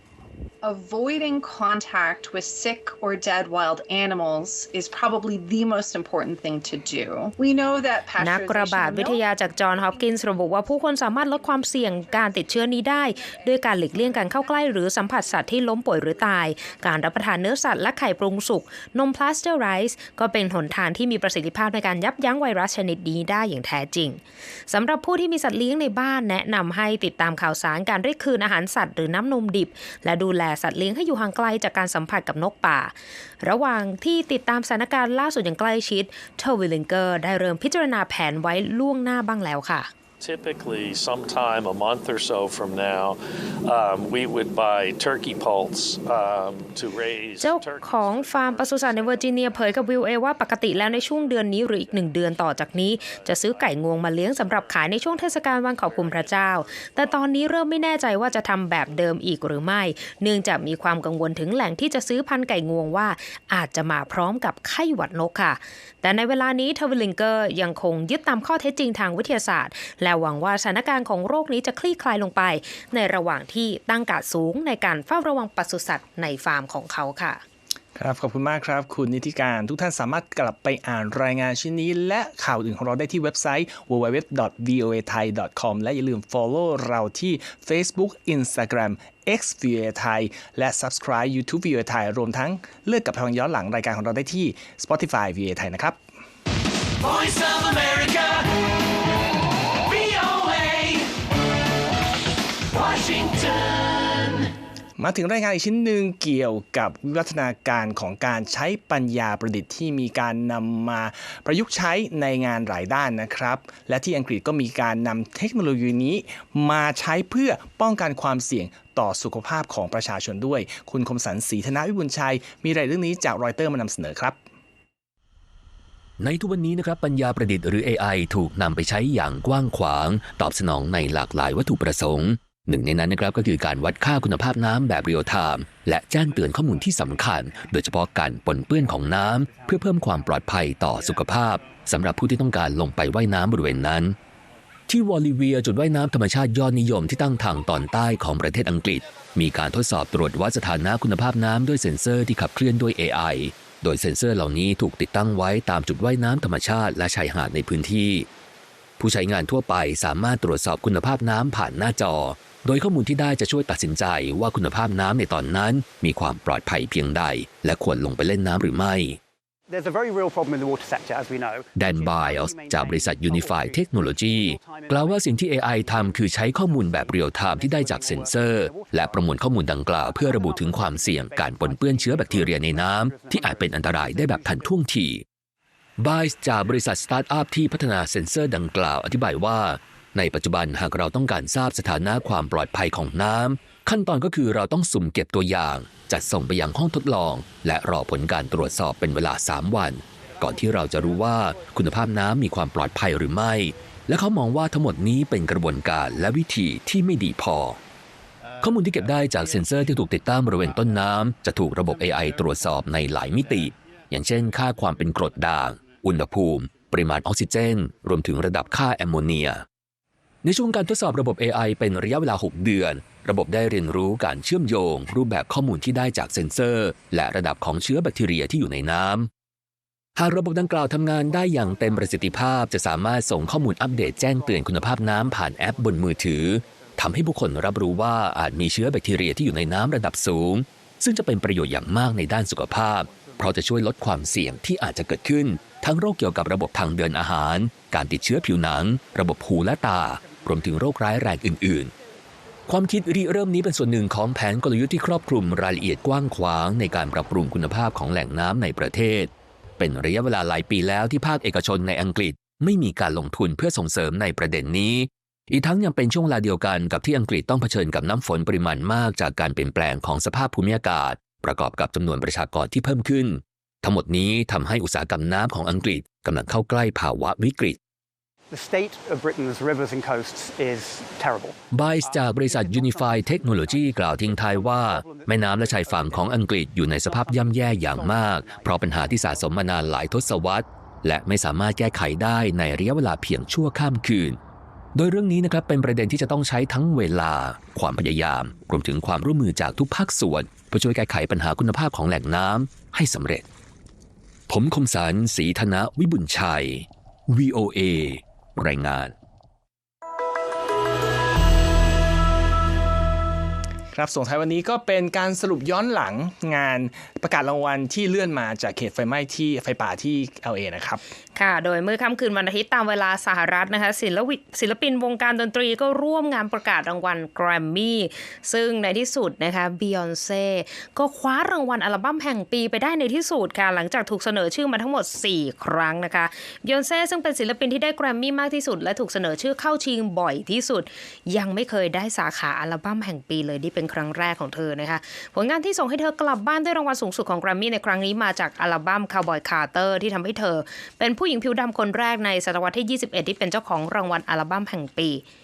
Avoiding contact with sick or dead wild animals is probably the most important thing to do. We know that นักระบาด pasteurization วิ of ท milk ยาจากจอห์นฮอปกินส์ระบุว่าผู้คนสามารถลดความเสี่ยงการติดเชื้อนี้ได้ด้วยการหลีกเลี่ยงการเข้าใกล้หรือสัมผัสสัตว์ที่ล้มป่วยหรือตาย การรับประทานเนื้อสัตว์และไข่ปรุงสุก นมพลาสเตอร์ไรซ์ก็เป็นหนทางที่มีประสิทธิภาพในการยับยั้งไวรัสชนิดนี้ได้อย่างแท้จริงสำหรับผู้ที่มีสัตว์เลี้ยงในบ้านแนะนำให้ติดตามข่าวสารการเรียกคืนอาหารสัตว์หรือน้ำนมดิบ และดูแลสัตว์เลี้ยงให้อยู่ห่างไกลจากการสัมผัสกับนกป่า ระหว่างที่ติดตามสถานการณ์ล่าสุดอย่างใกล้ชิดเทอร์วิลลิงเกอร์ได้เริ่มพิจารณาแผนไว้ล่วงหน้าบ้างแล้วค่ะ Typically, sometime a month or so from now, um, we would buy turkey poults um, to raise เจ้า turkeys. ของฟาร์มปศุสัตว์ในเวอร์จิเนียเผยกับวิวเอว่าปกติแล้วในช่วงเดือนนี้หรืออีกหนึ่งเดือนต่อจากนี้ จะซื้อไก่งวงมาเลี้ยงสำหรับขายในช่วงเทศกาลวันขอบคุณพระเจ้า แต่ตอนนี้เริ่มไม่แน่ใจว่าจะทำแบบเดิมอีกหรือไม่ เนื่องจากมีความกังวลถึงแหล่งที่จะซื้อพันธุ์ไก่งวงว่า อาจจะมาพร้อมกับไข้หวัดนกค่ะ แต่ในเวลานี้ทวิลิงเกอร์ยังคงยึดตามข้อเท็จจริงทางวิทยาศาสตร์และหวังว่าสถานการณ์ของโรคนี้จะคลี่คลายลงไป ในระหว่างที่ตั้งการดสูงในการเฝ้าระวังปศุสัตว์ในฟาร์มของเขาค่ะครับขอบคุณมากครับคุณนิติการทุกท่านสามารถกลับไปอ่านรายงานชิ้นนี้ และข่าวอื่นของเราได้ที่เว็บไซต์ www.voathai.com และอย่าลืม follow เราที่ Facebook Instagram X VOA Thai และ subscribe YouTube VOA Thai รวมทั้งเลือกกับทางย้อนหลังรายการของเราได้ที่ Spotify VOA Thai นะครับ Voice of America. Washington. มาถึงรายงานอีกชิ้นหนึ่งเกี่ยวกับวิวัฒนาการของการใช้ปัญญาประดิษฐ์ที่มีการนำมาประยุกต์ใช้ในงานหลายด้านนะครับ และที่อังกฤษก็มีการนำเทคโนโลยีนี้ มาใช้เพื่อป้องกันความเสี่ยงต่อสุขภาพของประชาชนด้วย คุณคมสันศรีธนาวิบุญชัย มีรายเรื่องนี้จากรอยเตอร์มานำเสนอครับ ในทุกวันนี้นะครับปัญญาประดิษฐ์หรือ AI ถูกนำไปใช้อย่างกว้างขวาง ตอบสนองในหลากหลายวัตถุประสงค์ หนึ่งในนั้นนะครับก็คือการวัดค่าคุณภาพน้ำแบบเรียลไทม์และแจ้งเตือนข้อมูลที่สำคัญ โดยเฉพาะการปนเปื้อนของน้ำเพื่อเพิ่มความปลอดภัยต่อสุขภาพสำหรับผู้ที่ต้องการลงไปว่ายน้ำบริเวณนั้น ที่วอลิเวียจุดว่ายน้ำธรรมชาติยอดนิยมที่ตั้งทางตอนใต้ของประเทศอังกฤษ มีการทดสอบตรวจวัดสถานะคุณภาพน้ำด้วยเซ็นเซอร์ที่ขับเคลื่อนด้วย AI โดยเซ็นเซอร์เหล่านี้ถูกติดตั้งไว้ตามจุดว่ายน้ำธรรมชาติและชายหาดในพื้นที่ ผู้ใช้งานทั่วไปสามารถตรวจสอบคุณภาพน้ำผ่านหน้าจอ โดยข้อมูลที่ได้จะช่วยตัดสินใจว่าคุณภาพน้ำในตอนนั้น มีความปลอดภัยเพียงใด และควรลงไปเล่นน้ำหรือไม่ There's a very real problem in the water sector, as we know. แดนไบอสจากบริษัท Unify Technology กล่าวว่าสิ่งที่ AI ทำคือใช้ข้อมูลแบบเรียลไทม์ที่ได้จากเซ็นเซอร์ และประมวลข้อมูลดังกล่าว เพื่อระบุถึงความเสี่ยงการปนเปื้อนเชื้อแบคทีเรียในน้ำที่อาจเป็นอันตรายได้แบบทันท่วงทีบายจากบริษัทสตาร์ทอัพที่พัฒนาเซ็นเซอร์ดังกล่าวอธิบายว่า ในปัจจุบันหากเราต้องการทราบสถานะความปลอดภัยของน้ำ ขั้นตอนก็คือเราต้องสุ่มเก็บตัวอย่าง จัดส่งไปยังห้องทดลอง และรอผลการตรวจสอบเป็นเวลา 3 วัน ก่อนที่เราจะรู้ว่าคุณภาพน้ำมีความปลอดภัยหรือไม่ และเขามองว่าทั้งหมดนี้เป็นกระบวนการและวิธีที่ไม่ดีพอ ข้อมูลที่เก็บได้จากเซ็นเซอร์ที่ถูกติดตั้งบริเวณต้นน้ำจะถูกระบบ AI ตรวจสอบในหลายมิติ อย่างเช่น ค่าความเป็นกรดด่าง อุณหภูมิ ปริมาณออกซิเจน รวมถึงระดับค่าแอมโมเนีย ในช่วงการทดสอบระบบ AI เป็นระยะเวลา 6 เดือน ระบบได้เรียนรู้การเชื่อมโยง รูปแบบข้อมูลที่ได้จากเซ็นเซอร์ และระดับของเชื้อแบคทีเรียที่อยู่ในน้ำ หากระบบดังกล่าวทำงานได้อย่างเต็มประสิทธิภาพ จะสามารถส่งข้อมูลอัปเดตแจ้งเตือนคุณภาพน้ำผ่านแอปบนมือถือทำให้ผู้คนรับรู้ว่าอาจมีเชื้อแบคทีเรียที่อยู่ในน้ำระดับสูง ซึ่งจะเป็นประโยชน์อย่างมากในด้านสุขภาพ เพราะจะช่วยลดความเสี่ยงที่อาจจะเกิดขึ้น ทั้งโรคเกี่ยวกับระบบทางเดินอาหาร การติดเชื้อผิวหนัง ระบบหูและตา รวมถึงโรคร้ายแรงอื่น ๆ ความคิดริเริ่มนี้เป็นส่วนหนึ่งของแผนกลยุทธ์ที่ครอบคลุมรายละเอียดกว้างขวางในการปรับปรุงคุณภาพของแหล่งน้ำในประเทศ เป็นระยะเวลาหลายปีแล้วที่ภาคเอกชนในอังกฤษไม่มีการลงทุนเพื่อส่งเสริมในประเด็นนี้ อีกทั้งยังเป็นช่วงเวลาเดียวกันกับที่อังกฤษต้องเผชิญกับน้ำฝนปริมาณมากจากการเปลี่ยนแปลงของสภาพภูมิอากาศ ประกอบกับจำนวนประชากรที่เพิ่มขึ้น ทั้งหมดนี้ทำให้อุตสาหกรรมน้ำของอังกฤษกำลังเข้าใกล้ภาวะวิกฤต บายจากบริษัท Unify Technology กล่าวทิ้งท้ายว่า แม่น้ำและชายฝั่งของอังกฤษอยู่ในสภาพย่ำแย่อย่างมาก เพราะปัญหาที่สะสมมานานหลายทศวรรษ และไม่สามารถแก้ไขได้ในระยะเวลาเพียงชั่วข้ามคืน โดยเรื่องนี้นะครับเป็นประเด็นที่จะต้องใช้ทั้งเวลา ความพยายาม รวมถึงความร่วมมือจากทุกภาคส่วนเพื่อช่วยแก้ไขปัญหาคุณภาพของแหล่งน้ำให้สำเร็จ ผมคมสันศรีธนวิบุญชัย VOA รายงาน ครับส่งท้ายวันนี้ก็เป็นการสรุปย้อนหลังงานประกาศรางวัลที่เลื่อนมาจากเขตไฟไหม้ที่ไฟป่าที่ LA นะครับค่ะ โดยเมื่อค่ำคืนวันอาทิตย์ตามเวลาสหรัฐนะคะศิลวิศิลปินวงการดนตรีก็ร่วมงานประกาศรางวัลแกรมมี่ซึ่งในที่สุดนะคะบิยอนเซ่ก็คว้ารางวัลอัลบั้มแห่งปีไปได้ในที่สุดค่ะหลังจากถูกเสนอชื่อมาทั้งหมด 4 ครั้งนะคะบิยอนเซ่ซึ่งเป็นศิลปินที่ได้แกรมมี่มากที่สุด และถูกเสนอชื่อเข้าชิงบ่อยที่สุด ยังไม่เคยได้สาขาอัลบั้มแห่งปีเลยนี่เป็นครั้งแรกของเธอนะคะ ผลงานที่ส่งให้เธอกลับบ้านด้วยรางวัลสูงสุดของแกรมมี่ในครั้งนี้มาจากอัลบั้ม Cowboy Carter ที่ทำให้เธอ เป็นผู้หญิงผิวดำคนแรกในศตวรรษที่ 21 ที่เป็นเจ้าของรางวัลอัลบั้มแห่งปี